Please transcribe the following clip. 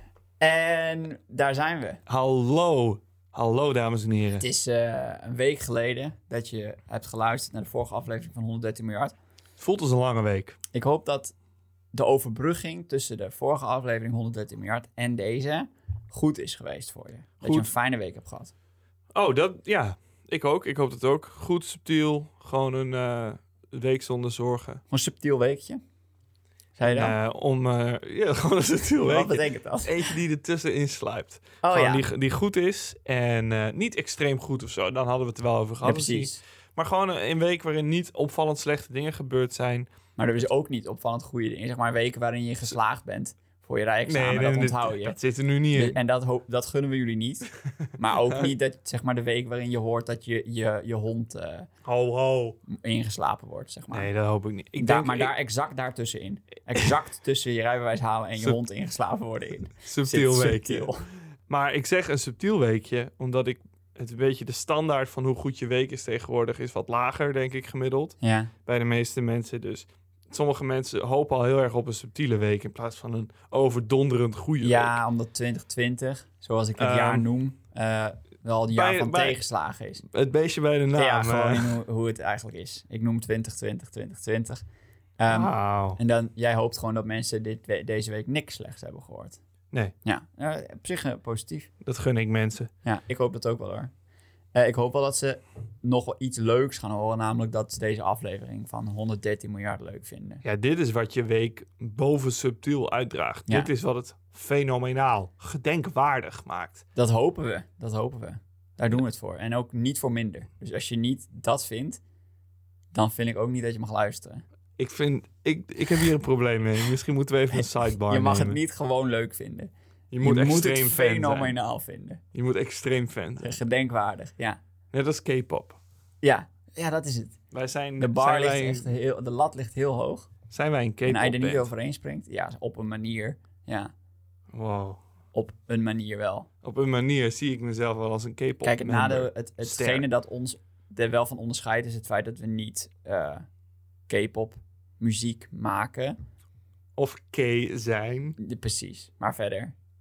En daar zijn we. Hallo. Hallo dames en heren. Het is eh, een week geleden dat je hebt geluisterd naar de vorige aflevering van 113 miljard. Voelt als een lange week. Ik hoop dat de overbrugging tussen de vorige aflevering 113 miljard en deze goed is geweest voor je. Dat Goed. je een fijne week hebt gehad. Oh, dat... Ja, ik ook. Ik hoop dat ook. Goed, subtiel. Gewoon een eh, week zonder zorgen. Een subtiel weekje. Zei je dat? Eh, om... eh, ja, gewoon een subtiel Wat weekje. betekent dat? Eentje die ertussenin sluipt. Oh Gewoon ja, die, die goed is en eh, niet extreem goed of zo. Dan hadden we het er wel over ja gehad. misschien. precies. Maar gewoon een, een week waarin niet opvallend slechte dingen gebeurd zijn. Maar er is ook niet opvallend goede dingen. Zeg maar weken waarin je geslaagd bent voor je rijexamen. nee, dat dit- onthoud je. dat zit er nu niet in. Dus, En dat, hoop, dat gunnen we jullie niet. Maar ook niet dat, zeg maar, de week waarin je hoort dat je, je, je hond eh, Ho, ho. ingeslapen wordt, zeg maar. Nee, dat hoop ik niet. Ik Daar- denk, maar ik- daar exact daartussenin. Exact tussen je rijbewijs halen en je Sub- hond ingeslapen worden in. subtiel Zit weekje. subtiel. Maar ik zeg een subtiel weekje, omdat ik het een beetje de standaard van hoe goed je week is tegenwoordig is wat lager, denk ik, gemiddeld. Ja. Bij de meeste mensen. Dus sommige mensen hopen al heel erg op een subtiele week in plaats van een overdonderend goede week. ja, omdat 2020, zoals ik het Ehm, jaar noem, eh, wel het jaar bij- van bij- tegenslagen is. Het beestje bij de naam. ja, gewoon eh. in hoe, hoe het eigenlijk is. Ik noem 2020, 2020. Ah, Ehm, Wauw. En dan, jij hoopt gewoon dat mensen dit, we- deze week niks slechts hebben gehoord. Nee. Ja, eh, op zich eh, positief. Dat gun ik mensen. Ja, ik hoop dat ook wel hoor. Eh, ik hoop wel dat ze nog wel iets leuks gaan horen, namelijk dat ze deze aflevering van 113 miljard leuk vinden. Ja, dit is wat je week boven subtiel uitdraagt. Ja. Dit is wat het fenomenaal, gedenkwaardig maakt. Dat hopen we, dat hopen we. Daar doen we het voor. En ook niet voor minder. Dus als je niet dat vindt, dan vind ik ook niet dat je mag luisteren. Ik vind, ik, ik heb hier een probleem mee. Misschien moeten we even een sidebar je mag het nemen. niet gewoon leuk vinden. Je moet extreem het fan zijn. fenomenaal vinden. Je moet extreem fan zijn. Gedenkwaardig, ja. Net als K-pop. Ja. Ja, dat is het. Wij zijn, De bar zijn, ligt wij, een- echt heel, de lat ligt heel hoog. zijn wij een En hij er K-pop niet band? overheen springt, ja, op een manier. Ja, Wow. op een manier wel. Op een manier zie ik mezelf wel als een K-pop Kijk, het member. nadeel, het, hetgene Ster. dat ons er wel van onderscheidt, is het feit dat we niet eh, K-pop muziek maken. Of K zijn. Ja, Precies. Maar verder